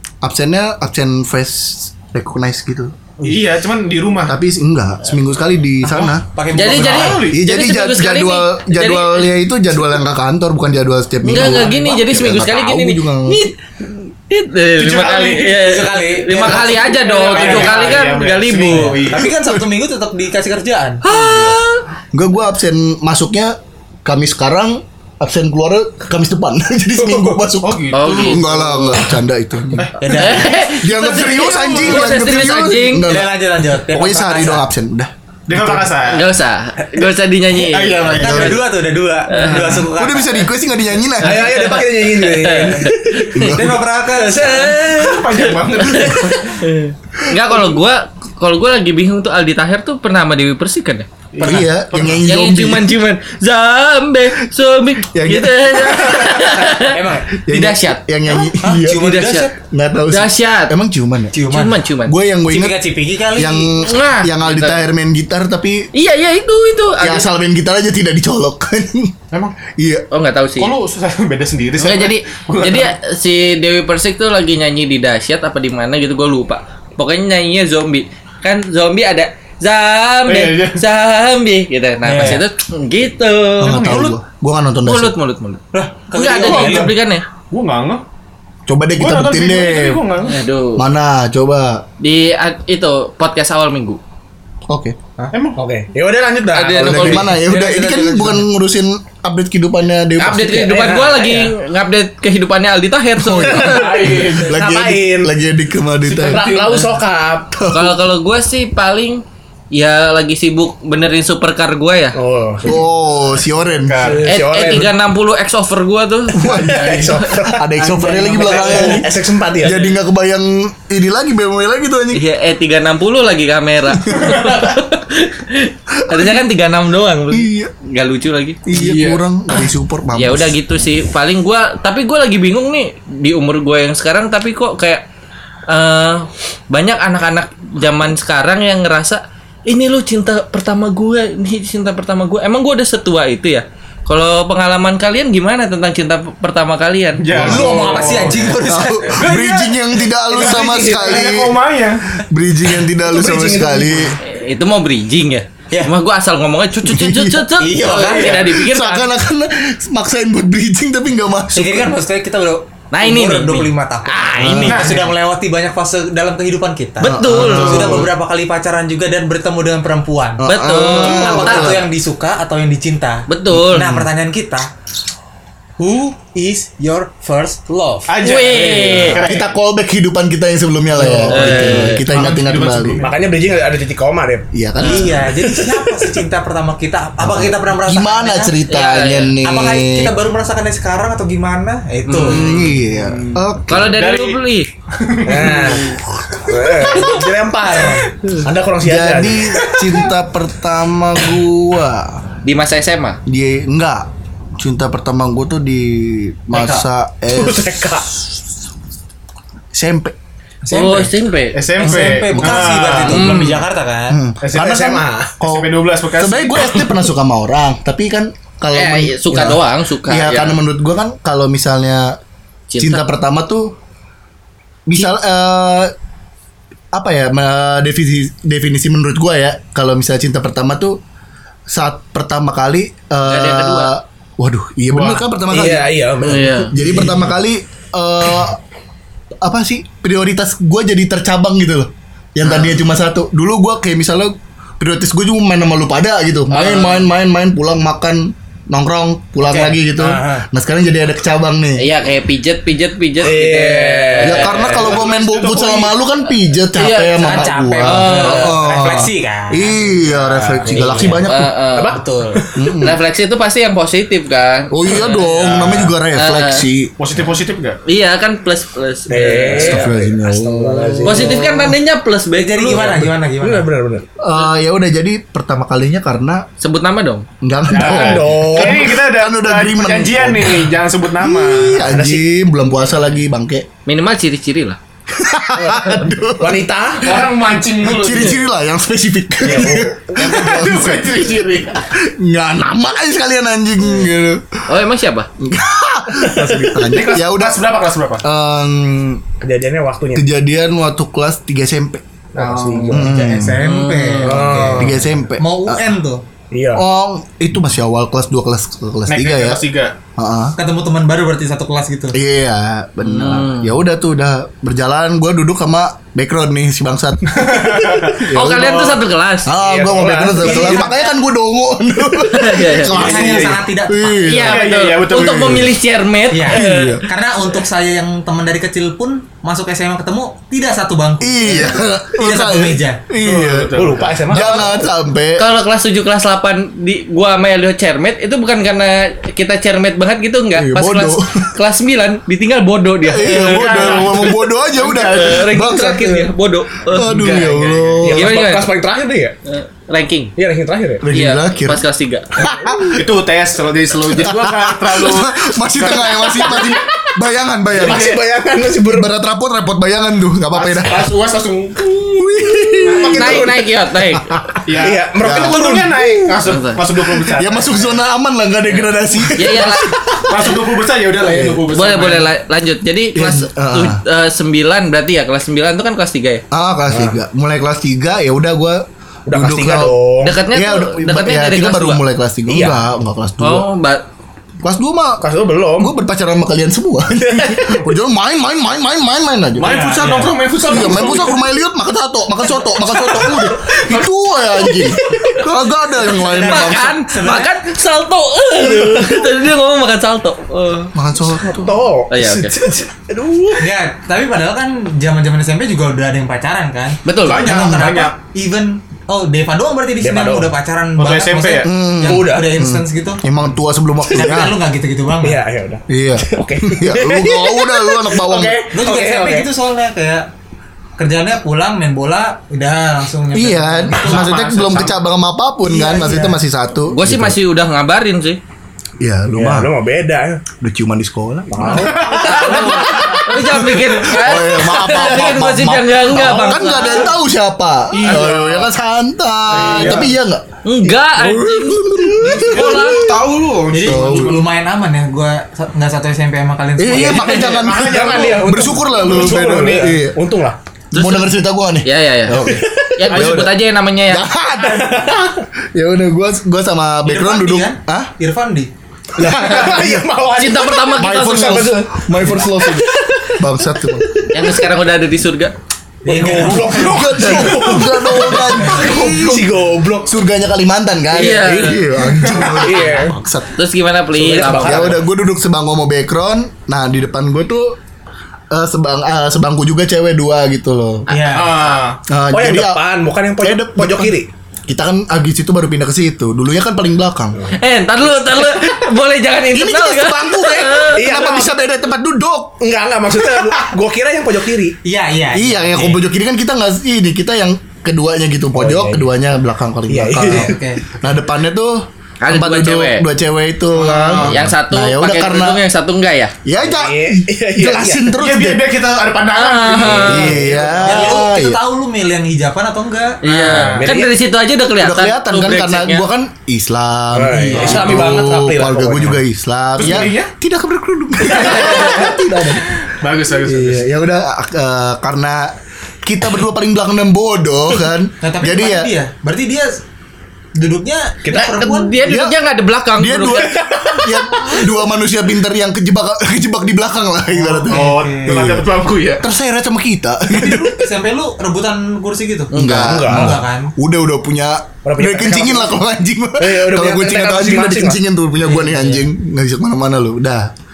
Absennya absen face recognize gitu. Iya, cuman di rumah. Tapi enggak, seminggu sekali di sana. Pakai buku Jadi berapa jadi kali? Iya jadi, seminggu jad- sekali jadwal nih. Jadi- jadwalnya itu jadwal yang ke kantor bukan jadwal setiap minggu. Enggak enggak gini, Wah, jadi ya, seminggu nggak sekali tahu gini nih. juga. Nit, nit, eh, Tujuh lima kali. kali, iya. Tujuh kali. lima Iya. kali aja dong, Iya, tujuh iya, kali iya, kan iya, nggak bener. libur. Seminggu, iya. Tapi kan Sabtu Minggu tetap dikasih kerjaan. Ah, Enggak gua absen masuknya Kamis sekarang absen keluar Kamis depan. jadi seminggu masuk. Oh gitu. Oh gitu. Eh, Enggak lah, enggak canda itu. Ya udah. Dianggap serius anjing, Proses dianggap serius, serius. anjing. Enggak, Udah enggak. lanjut lanjut. Ya, Dia eh, Pokoknya pakai sehari perasaan. doang absen, udah. Dia kalau Enggak usah, enggak usah dinyanyiin. Iya, kan udah dua tuh, udah dua. Dua suku eh, kata. Eh. Udah bisa ya, request sih enggak dinyanyiin lah. Ayo ayo udah pakai nyanyiin gue. Dan mau perakan. Iya, panjang banget. Enggak kalau gua kalau gua lagi bingung tuh Aldi Tahir tuh pernah sama Dewi Persik kan ya? iya, yang nyanyi Yang zombie. ciuman-ciuman Zambe Zombie Yang Gitu Emang ya? Yang- Di dahsyat. Yang nyanyi. Hah? Iya. Ciuman Tidak dahsyat? siap. Nggak tahu sih. Dahsyat. Emang ciuman ya? Ciuman. Ciuman-ciuman Gue yang gue Cipika inget cipiki kali. yang Nah, yang Aldi gitar. Tahir main gitar tapi Iya iya itu itu yang Ada- asal main gitar aja tidak dicolok. Emang Iya. Oh nggak tahu sih Kok lu susah beda sendiri sih? Nggak, jadi jadi si Dewi Persik tuh lagi nyanyi di dahsyat apa di mana gitu gue lupa. Pokoknya nyanyinya zombie. Kan zombie ada Oh, iya, zombie, iya. zombie gitu. Nah, Iya, pas iya. itu gitu. Oh, nggak tahu gue. Gue nggak nonton Mulut dahsyat. mulut mulut. Lah, kagak Enggak ada Iya. diomongin. di cuplikannya. Gue nggak ngeh. Coba deh Gue kita nonton buktiin video deh. tapi gue nggak ngeh. Aduh. Mana? Coba. Di a- itu podcast awal minggu. Oke. Emang Oke. Ya udah lanjut dah. Ada- Kalau Kalau dari di- mana ya udah ini kan bukan ngurusin update kehidupannya Dewi Update Persik. kehidupan iya, gue iya. Iya. lagi ngupdate kehidupannya Aldi Tahir soalnya. lagi Ngapain? edit- lagi edit sama Aldi Tahir. La- Lau sokap. Kalau kalau gue sih paling ya lagi sibuk benerin supercar gue ya. Oh. iya, Oh, si Oren. Eh, Si eh Olen. 360 X over gue tuh. Ada exovernya lagi belakangnya. SX4 ya. Jadi nggak kebayang ini lagi BMW lagi tuh anjing. Iya, eh 360 lagi kamera. Harusnya kan 36 doang. Iya. Nggak lucu lagi. Iya, kurang dari support mampus. Ya udah gitu sih. Paling gua tapi gua lagi bingung nih di umur gua yang sekarang tapi kok kayak eh banyak anak-anak zaman sekarang yang ngerasa ini lo cinta pertama gua, ini cinta pertama gua. Emang gua udah setua itu ya? Kalau pengalaman kalian gimana tentang cinta p- pertama kalian? Ya. Lu ngomong apa sih anjing barusan? Tahu, bridging yang tidak halus sama Iya. sekali. Ada komanya. Bridging yang tidak halus sama Bridging itu. sekali. Eh, Itu mau bridging ya. Ya. Cuma gua asal ngomongnya cut cut cut cut cut. cut. Iya, Soalnya iya. tidak dipikirkan. Seakan-akan maksain buat bridging tapi nggak masuk. Pikir kan maksudnya kita udah Nah, ini umur nih. 25 tahun. Ah, ini. Nah, sudah melewati banyak fase dalam kehidupan kita. Betul. Sudah beberapa kali pacaran juga dan bertemu dengan perempuan. Oh, Iya, Betul. ah, Apakah betul. itu yang disuka atau yang dicinta? Betul. Nah, pertanyaan kita, who is your first love? Aja. Wih. Keren. Kita callback kehidupan kita yang sebelumnya lah Oh, iya, ya. Gitu. Kita kehidupan ingat-ingat kembali. sebelumnya. Makanya bridging ada titik koma, Dep. Iya kan? Iya, jadi siapa sih cinta pertama kita? Apakah kita pernah merasakan? ya? Gimana ceritanya Iya, iya. nih? Apakah kita baru merasakannya sekarang atau gimana? Ya, Itu. Hmm, Iya. Oke. Kalau dari, Dari- lu beli Nah. Eh, Dilempar. Anda kurang siaga. Jadi cinta pertama gua di masa SMA. dia enggak cinta pertama gua tuh di masa S TK. SMP. SMP. Oh, SMP. SMP. SMP Bekasi Nah. berarti itu belum di Jakarta kan? Hmm. SMP. Karena kan- Kalau- SMP 12 Bekasi. Oh. Sebenarnya gue SD pernah suka sama orang, tapi kan kalau Eh, men- iya, suka ya. doang, suka, Iya, ya. karena menurut gue kan kalau misalnya Cinta. cinta, pertama tuh bisa eh, apa ya me- definisi definisi menurut gue ya kalau misalnya cinta pertama tuh saat pertama kali eh ada yang kedua. waduh iya bener kan pertama kali Iya, iya. bener. Iya. jadi pertama kali eh apa sih prioritas gue jadi tercabang gitu loh. Yang tadinya cuma satu. Dulu gue kayak misalnya prioritas gue cuma main sama lu pada gitu. Main, main, main, main, pulang makan nongkrong, pulang lagi gitu. Ah, Nah sekarang jadi ada kecabang nih. Iya kayak pijet pijet pijet gitu. Iya. Ya karena kalau gue main bobot sama lu kan pijet capek Iya, sama mak capek gue. banget. Oh. Refleksi kan? Iya refleksi galaksi banyak Eh, tuh. eh, Apa? Betul. Refleksi itu pasti yang positif kan? Oh iya dong, namanya Ah, juga refleksi. Positif positif nggak? Iya kan plus plus. Eh, Astagfirullahaladzim, ya Allah. Astagfirullahaladzim. Positif kan tandanya plus baik Jadi lu. gimana gimana gimana? Bener, bener, bener. Eh, ya udah jadi pertama kalinya karena Sebut nama dong. enggak Jangan Oh, dong. dong. Kayaknya Eh, kita ada Kan udah ada agreement. Oh. perjanjian nih, jangan sebut nama. Ih, anjing, belum puasa lagi bangke. Minimal ciri-ciri lah. Wanita? Orang mancing dulu. Ciri-ciri lah yang spesifik. Ya, oh. Aduh, bukan ciri-ciri. Nggak nama aja sekalian anjing gitu. Oh emang siapa? Langsung ditanya. Ini kelas, Ya udah kelas berapa kelas berapa? em, Kejadiannya waktunya. Nah, kejadian waktu kelas 3 SMP. Hmm. SMP. Ah. Oh. 3 SMP. Mau E? UN tuh. Iya. Oh, itu masih awal kelas 2 kelas kelas Naik naik 3 ke ya. kelas tiga. Heeh. Ketemu teman baru berarti satu kelas gitu. Iya, Hmm. benar. Ya udah tuh udah berjalan gua duduk sama background nih si bangsat. Ya Oh udah. kalian tuh satu kelas. Ah, Iya, gua mau kelas. background satu Iya. kelas. Makanya kan gua dongo. Iya, iya. Kelas. Biasanya sangat tidak Iya. Iya Iya, betul. iya, betul. Untuk memilih chairmate. Iya. Iya. Karena untuk saya yang teman dari kecil pun masuk SMA ketemu tidak satu bangku. Iya. Tidak satu meja. Iya. Betul, betul. Lu lupa SMA. Jangan sampai Kalau kelas 7 kelas 8 di gua sama Elio chairmate itu bukan karena kita chairmate banget gitu enggak. Iya, Pas bodoh. kelas kelas 9 ditinggal bodoh dia. Eh, Iya bodoh, mau bodoh aja udah. Ranking Bangsat. iya. terakhir. sakit ya, bodoh. Eh, Aduh enggak. ya Allah. Iya, Gimana, kelas- gimana? kelas paling terakhir deh ya? Eh, ranking. Iya, ranking terakhir ya? Lagi Iya, akhir. pas kelas 3. itu tes kalau jadi slow jadi gua nggak terlalu masih tengah ya, masih masih bayangan bayangan. Masih bayangan masih ber Berat rapot rapot bayangan tuh, nggak apa-apa ya dah. Pas uas langsung gitu? Naik, naik, naik, Yot, naik. ya Iya, meroket Ya. turun. turunnya naik masuk Betul. masuk 20 besar Ya masuk zona aman lah, nggak degradasi. Ya, ya, la- masuk 20 besar ya udah lah ya Iya. 20 besar boleh, boleh la- lanjut. Jadi kelas ah. tu- eh, 9 berarti ya, kelas 9 itu kan kelas 3 ya. Ah kelas tiga, mulai kelas tiga ya udah gue Nah. udah kelas tiga dong. Dekatnya Iya, tuh, udah- dekatnya ya, dari kita kelas baru 2. mulai kelas tiga. Iya. Enggak, enggak kelas dua. Oh, Mbak. Kelas dua mah Kelas lu belum. gue berpacaran sama kalian semua. Udah main main main main main main aja. main futsal Iya. nongkrong main futsal Iya, main pusat rumah Elliot makan satu, makan soto, makan soto udah. Itu ya anjing. Kagak ada yang lain bangsa. Makan, makan salto. Tadi dia ngomong makan salto. Eh. Makan soto. Tuh. Oh, iya, oke. Aduh. Ya, tapi padahal kan zaman-zaman SMP juga udah ada yang pacaran kan? Betul. Nggak tahu banyak kenapa. banyak Even oh Deva doang berarti di sini Deva yang doang. udah pacaran Waktu SMP maksudnya ya? Hmm. yang Udah. udah, instance gitu. Emang tua sebelum Tapi kan lu waktunya. nggak gitu-gitu banget. Iya, ya udah. Iya. Oke. Ya, lu gak udah lu anak bawang. Oke. Lu juga Oke, SMP oke. gitu soalnya kayak kerjaannya pulang main bola udah langsung nyampe Iya, maksudnya sama, belum sama. ke cabang sama apapun kan, maksudnya masih satu. Gue Iya, sih masih udah ngabarin sih. Iya, lu Ya, mah lu mau beda ya. udah ciuman di sekolah. Lu jangan bikin. Oh iya, maaf, maaf, Jangan bikin maaf, gosip maaf. yang enggak-enggak, Kan Bang. nggak ada yang tahu siapa. Iya, ya kan santai. Tapi iya nggak? Enggak, anjing. Iya. Sekolah. tahu lu jadi lumayan aman ya gua sa- nggak satu SMP sama kalian semua Iya, makanya jangan. iya, Makanya jangan dia. untung. Bersyukur lah lu. Bersyukur Fer. lu nih. Iya. Untung lah. Mau denger cerita gua nih? Ya, ya, ya. Oke. Ya, gue Ya sebut udah. aja yang namanya ya. Jahat. ya udah gua gua sama background Irfandi duduk. kan? Hah? Irfan di Iya, mau aja. Cinta pertama My kita first semua. love. My first love. Bangsat tuh. Yang sekarang udah ada di surga. Iya, Iya, Goblok. Enggak Enggak dong kan. Si goblok. Surganya Kalimantan kan? Iya. anjing. Iya. Bangsat. Terus gimana, Pli? Surganya Apa? bakal- Ya udah gua duduk sebangku sama background. Nah, di depan gua tuh eh, sebang eh, sebangku juga cewek dua gitu loh. iya ah Nah, Oh, yang di jadi, depan, bukan yang pojok, Eh, depan. pojok kiri. kita kan abis itu baru pindah ke situ. Dulunya kan paling belakang. Eh, Iya. ntar lu, ntar lu. Boleh jangan Ini internal, kan? kita sebangku kan? Iya, Kenapa Bang. bisa beda tempat duduk? Enggak, enggak maksudnya gua kira yang pojok kiri. iya iya Iya, yang ke pojok kiri kan kita nggak ini kita yang keduanya gitu pojok, iya, iya. keduanya belakang paling Iya, belakang. iya. Oke. Nah depannya tuh Ada tempat dua duduk cewek. dua cewek itu Oh. kan. Yang satu nah, ya udah pakai karena kerudung, yang satu enggak ya? ya ja- Iya, iya, iya. jelasin terus ya biar deh. biar kita ada pandangan Ah. Iya. Dan lu kita iya. tahu lu milih yang hijaban atau enggak Iya. Nah, Kan jadi- dari situ aja udah kelihatan. Udah kelihatan tuh kan karena brengseknya. gua kan Islam. Iya, gitu. Islami banget, April lah Keluarga gua pokoknya. juga Islam. Terus ya, milihnya? tidak berkerudung. tidak ada. bagus bagus bagus Iya, ya udah eh, karena kita berdua paling belakang dan bodoh kan. nah tapi Jadi bukan ya dia berarti dia duduknya Kita- Nah, perempuan Dia duduknya nggak ada belakang. dia dua duduknya. ya, dua manusia pintar yang kejebak kejebak di belakang lah ibaratnya. oh tempat dapat bangku ya Terseret sama kita. SMP lu rebutan kursi gitu Enggak. Nah, Enggak. enggak kan Udah udah punya Udah udah, punya kencingin lah kalau anjing. iya, kalau udah punya gue cinta tekad tuh anjing udah masing-masing dikencingin tuh punya gue Iya, nih anjing. Nggak bisa kemana-mana lu. Udah.